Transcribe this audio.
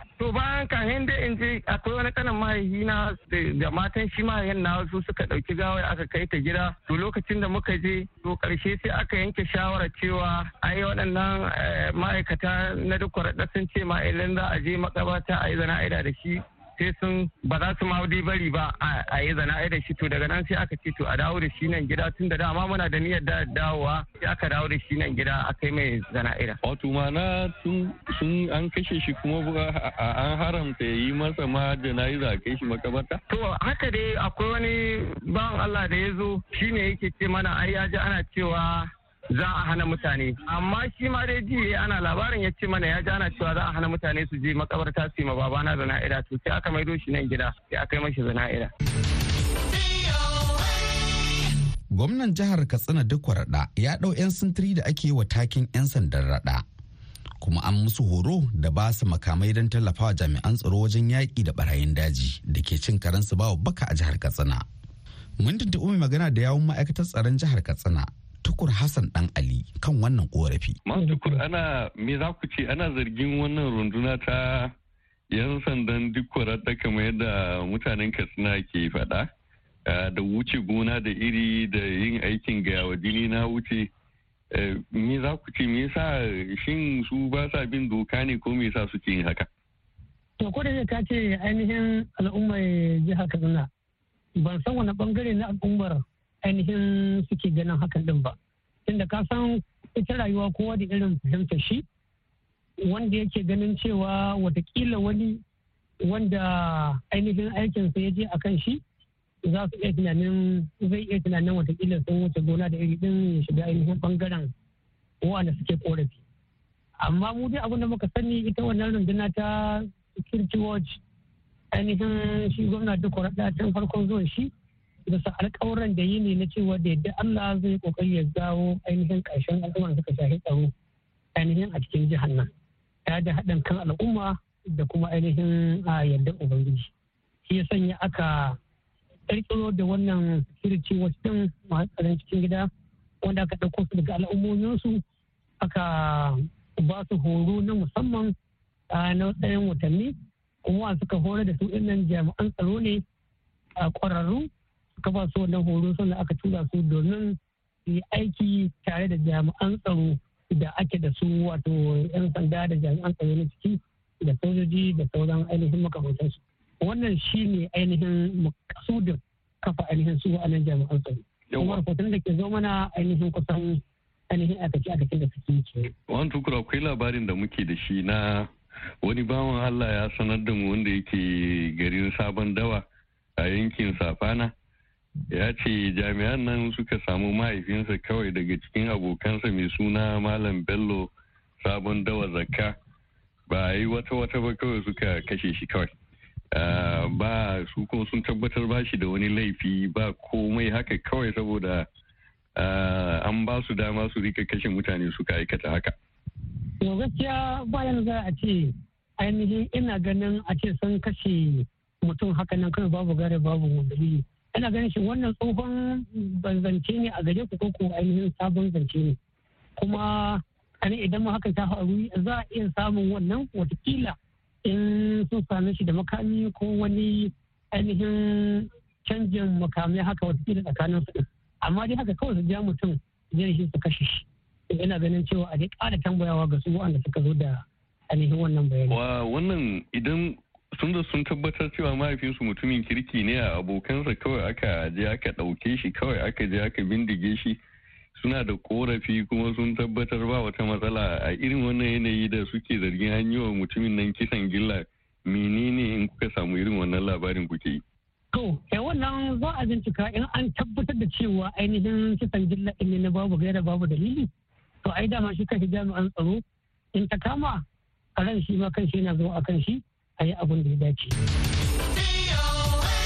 To bayan kahin da in je akwai wani kanan mahaifi na da matan shi mahaifin na wasu suka ɗauki gawar aka kai ta gida. To lokacin da muka je to ƙarshe sai aka yanke shawarar cewa ai waɗannan ma'aikata na duk sun ce ma idan za a je makabata a yi zana'ida da shi sai sun ba za su ma bari ba a yi zana da shi to daga nan sai aka ce to a dawo da shi nan gida tun da dama muna da niyyar da dawowa sai aka dawo da shi nan gida aka yi mai zana'ida. Wato mana sun an kashe shi kuma an haramta yi masa ma jana'iza a kai shi makabarta? To haka dai akwai wani bawan Allah da ya zo shine yake ce mana ai ya ji ana cewa za a hana mutane. Amma shi ma dai ji ana labarin ya ce mana ya ji ana cewa za a hana mutane su je makabarta su yi ma babana zana'ida. To sai aka maido shi nan gida sai aka yi mashi zana'ida. gwamnan jihar katsina duk raɗa ya ɗau 'yan sintiri da ake wa takin 'yan sandan raɗa. Kuma an musu horo da ba su makamai don tallafawa jami'an tsaro wajen yaƙi da barayin daji da ke cin karensu bawa baka a jihar katsina. Mun tuntuɓi mai magana da yawun ma'aikatar tsaron jihar katsina tukur hassan dan ali kan wannan korafi. Tukur ana me za ku ce? Ana zargin wannan runduna ta yan sandan duk da kamar yadda mutanen katsina ke faɗa da wuce gona da iri da yin aikin ga jini na wuce. Me za ku ce? Me yasa shin su ba sa bin doka ne ko me yasa suke yin haka? To ko da ka ce ainihin al'ummar jihar katsina ban san wani ɓangare na al'ummar ainihin suke ganin hakan din ba. Tunda ka san ita rayuwa kowa da irin fahimtar shi wanda yake ganin cewa wataƙila wani wanda ainihin aikinsa ya je a kan shi za su iya tunanin zai iya tunanin wataƙila sun wuce gona da iri din ya shiga ainihin ɓangaren wanda suke korafi amma mu dai abin da muka sani ita wannan runduna ta security watch ainihin shi gwamna duk tun farkon zuwan shi bisa alƙawuran da yi ne na cewa da yadda Allah zai ƙoƙari ya zawo ainihin ƙarshen al'umma suka shafi tsaro ainihin a cikin jihar nan. Ya da haɗin kan al'umma da kuma ainihin a yadda ubangiji. Shi ya sanya aka ƙirƙiro da wannan security watch masu tsaron cikin gida wanda aka ɗauko su daga al'ummominsu aka ba su horo na musamman na tsayin watanni kuma suka horar da su innan jami'an tsaro ne a ƙwararru suka ba su wannan horo sannan aka tura su domin su yi aiki tare da jami'an tsaro da ake da su wato 'yan sanda da jami'an tsaro na ciki da sojoji da sauran ainihin makamantansu wannan shi ne ainihin makasudin kafa ainihin su wa'annan jami'an tsaro. Kuma rahoton da ke zo mana ainihin kusan ainihin aikace aikacin da suke yi wani tukura akwai labarin da muke da shi na wani bawan allah ya sanar da mu wanda yake garin sabon dawa a yankin safana. Ya ce jami'an nan suka samu mahaifinsa kawai daga cikin abokansa mai suna malam bello sabon dawa zakka. Ba a yi wata wata ba kawai suka kashe shi kawai. Ba su kuma sun tabbatar ba shi da wani laifi ba komai haka kawai saboda an ba su dama su riƙa kashe mutane suka aikata haka. To gaskiya bayan za a ce ainihin ina ganin a ce sun kashe mutum haka nan kawai babu gare babu dalili. Ina ganin shi wannan tsohon zance ne a gare ku ko ainihin sabon zance ne? Kuma ani idan ma haka ta faru za a iya samun wannan wataƙila in sun same shi da makami ko wani ainihin canjin makamai haka wataƙila tsakanin su amma dai haka kawai su ja mutum zai shi su kashe shi. Ina ganin cewa a dai ƙara tambayawa ga su wanda suka zo da ainihin wannan bayani. wannan idan sun da sun tabbatar cewa mahaifinsu mutumin kirki ne a abokansa kawai aka je aka ɗauke shi kawai aka je aka bindige shi. Suna da korafi kuma sun tabbatar ba wata matsala. A irin wannan yanayi da suke zargin an yi wa mutumin nan kisan gilla menene in kuka samu irin wannan labarin kuke yi? To eh wannan za a bincika in an tabbatar da cewa ainihin kisan gilla ɗin ne na babu gaira babu dalili. To ai dama shi kan jami'an tsaro in ta kama a ran shi ma kan shi yana zo a kan shi. A yi abin da ya dace.